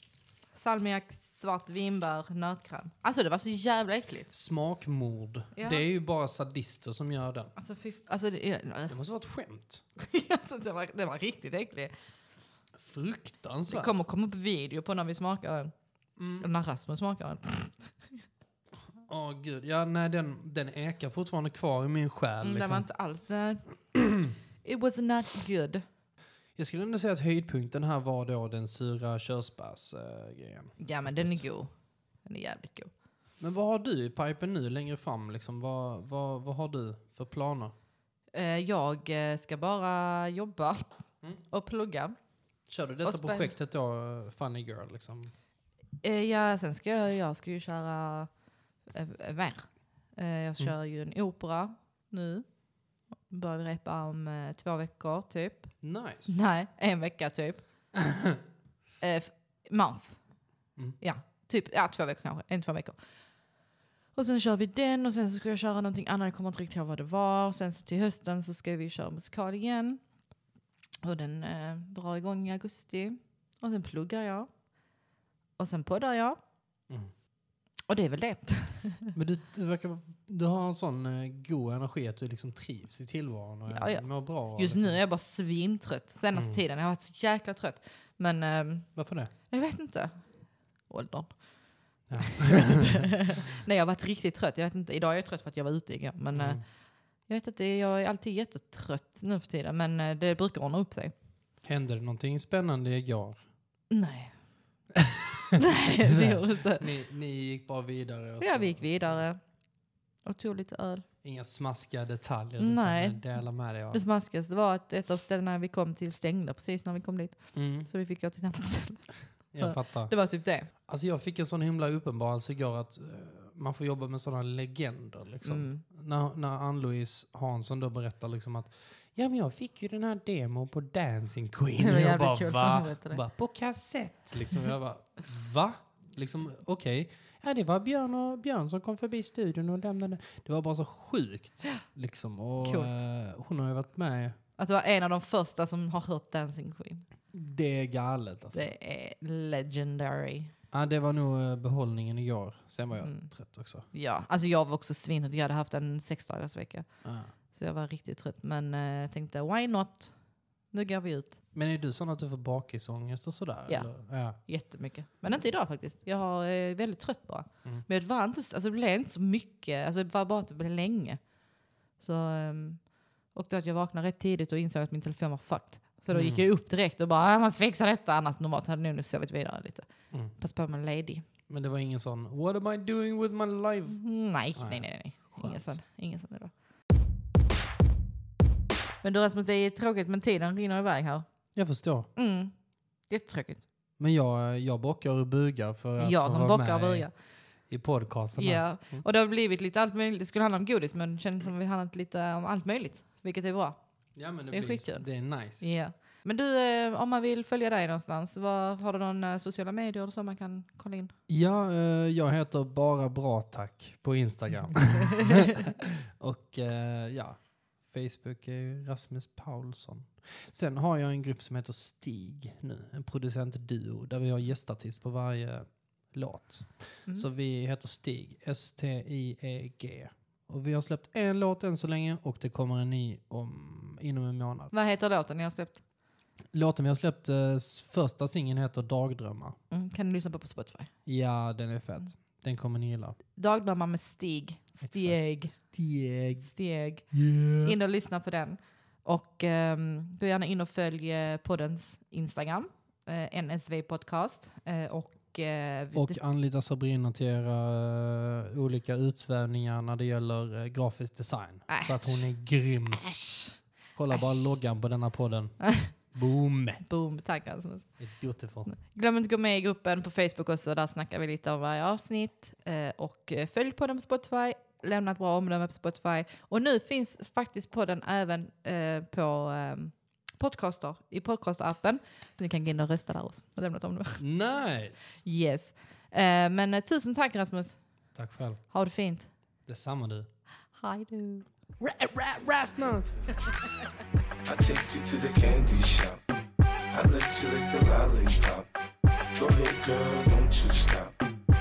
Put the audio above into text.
Salmiak, svartvinbär, nötkräm. Alltså det var så jävla äckligt. smakmord. Ja. Det är ju bara sadister som gör den. Alltså, fy, alltså, det, Det måste vara ett skämt. alltså det, var, det var riktigt äckligt. Det Fruktansvärt. kommer komma upp video på när vi smakar den. Och När Rasmus smakar den. Åh gud, ja nej den, den ekar fortfarande kvar i min själ. Mm, Det liksom. var inte alls... Det, it was not good. Jag skulle ändå säga att höjdpunkten här var då den sura körsbärsgrejen. Ja men den är god. Den är jävligt god. Men vad har du i pipen nu längre fram? Liksom, vad, vad, vad har du för planer? Eh, Jag eh, ska bara jobba och plugga. Kör du Och detta spänn- projektet då, eh, Funny Girl? Liksom? Eh, Ja, sen ska jag, jag ska ju köra eh, eh, mer. Eh, Jag kör ju en opera nu. Börjar repa om eh, två veckor typ. Nice. Nej, en vecka typ. eh, f- mars. Mm. Ja, typ ja, två veckor kanske. En, två veckor. Och sen kör vi den och sen så ska jag köra någonting annat. Jag kommer inte riktigt ihåg vad det var. Sen så till hösten så ska vi köra musikal igen. Och den eh, drar igång i augusti. Och sen pluggar jag. Och sen poddar jag. Mm. Och det är väl det. Men du, du, verkar, du har en sån eh, god energi att du liksom trivs i tillvaron och Ja, ja. mår bra. Just liksom. nu är jag bara svintrött. Senaste Mm. tiden. Jag har varit så jäkla trött. Men ehm, Varför det? jag vet inte. Åldern. Ja. Nej jag har varit riktigt trött. Jag vet inte. Idag är jag trött för att jag var ute igår. Men eh, Mm. jag vet att det, jag är alltid jättetrött nu för tiden. Men eh, det brukar ordna upp sig. Hände det någonting spännande igår? Nej. Nej det gjorde det inte. Ni, ni gick bara vidare? Och Ja så- vi gick vidare. Och tog lite öl. Inga smaskiga detaljer Nej. du kan dela med dig av? Det smaskigaste var att ett av ställena vi kom till stängde precis när vi kom dit. Mm, Så vi fick gå till ett annat ställe. jag fattar. Det var typ det. Alltså jag fick en sån himla uppenbarelse igår att eh, man får jobba med sådana legender. Liksom. Mm. När, när Ann-Louise Hansson då berättar liksom att ja men jag fick ju den här demon på Dancing Queen. Det var Och jag jävligt bara, kul att hon va? berättade det. bara på kassett. Liksom. Jag bara va? Liksom okej. Ja det var Björn och Björn som kom förbi studion och lämnade. Det var bara så sjukt. Liksom. Och, Coolt. eh, hon har ju varit med. Att det var en av de första som har hört Dancing Queen. Det är galet alltså. Det är legendary. Ja, det var nog eh, behållningen igår. Sen var jag Mm. trött också. Ja, alltså jag var också svintrött. Jag hade haft en sexdagarsvecka. Ja. Så jag var riktigt trött. Men eh, jag tänkte, why not? Nu går vi ut. Men är du sån att du får bakisångest och sådär? Ja. Eller? ja. Jättemycket. Men inte idag faktiskt. Jag har, är väldigt trött bara. Mm. Men det var inte, alltså det blev inte så mycket. Alltså det var bara att det blev länge. Så, ehm, och då att jag vaknade rätt tidigt och insåg att min telefon var fucked. Så då gick Mm. jag upp direkt och bara, "Ah, man ska fixa detta. Annars normalt hade jag nog sovit vidare lite. Mm. Pass på med lady. Men det var ingen sån “What am I doing with my life?” Nej, Nej. nej, nej. nej. Mm, Ingen Skönt. sån, ingen sån idag. Men du Rasmus, det är tråkigt men tiden rinner iväg här. Jag förstår. Mm. Jättetråkigt. Men jag, eh, jag bockar och bugar för att Jag få som vara bockar och med i- bugar. i podcasten. här. Ja, och det har blivit lite allt möjligt. Det skulle handla om godis men kändes som vi handlat lite om allt möjligt. Vilket är bra. ja men det, Det är blir, skitkul. Det är nice. Ja. Men du, eh, om man vill följa dig någonstans, vad, har du någon eh, sociala medier eller så man kan kolla in? Ja, eh, jag heter bara bra tack på Instagram. och eh, ja, Facebook är ju Rasmus Paulsson. Sen har jag en grupp som heter Stig nu, en producentduo där vi har gästartist på varje låt. Mm. Så vi heter Stig, S-T-I-E-G. E Och vi har släppt en låt än så länge och det kommer en ny om, inom en månad. Vad heter låten ni har släppt? Låten vi har släppt, eh, s- första singeln heter Dagdrömmar. Mm, kan du lyssna på på Spotify? Ja, den är fett. Mm. Den kommer ni gilla. Dagdrömmar med Stig. Steg. Steg. Steg. Yeah. In och lyssna på den. Och ehm, gå gärna in och följ eh, poddens Instagram, eh, NSV Podcast. Eh, och, eh, vi- Och anlita Sabrina till era eh, olika utsvävningar när det gäller eh, grafisk design. För att hon är grym. Äsch. Kolla bara Äsch. loggan på denna podden. Boom! Boom, tack Rasmus. It's beautiful. Glöm inte att gå med i gruppen på Facebook också, där snackar vi lite om varje avsnitt. Eh, och eh, följ podden på Spotify, lämna ett bra omdöme på Spotify. Och nu finns faktiskt podden även eh, på ehm, podcaster, i podcastappen. Så ni kan gå in och rösta där också och lämna ett omdöme. Nice! Yes. Eh, men eh, tusen tack Rasmus. Tack själv. Ha det fint. Detsamma du. Hej du. Rasmus! I take you to the candy shop. I let you lick the lollipop. Go ahead, girl, don't you stop.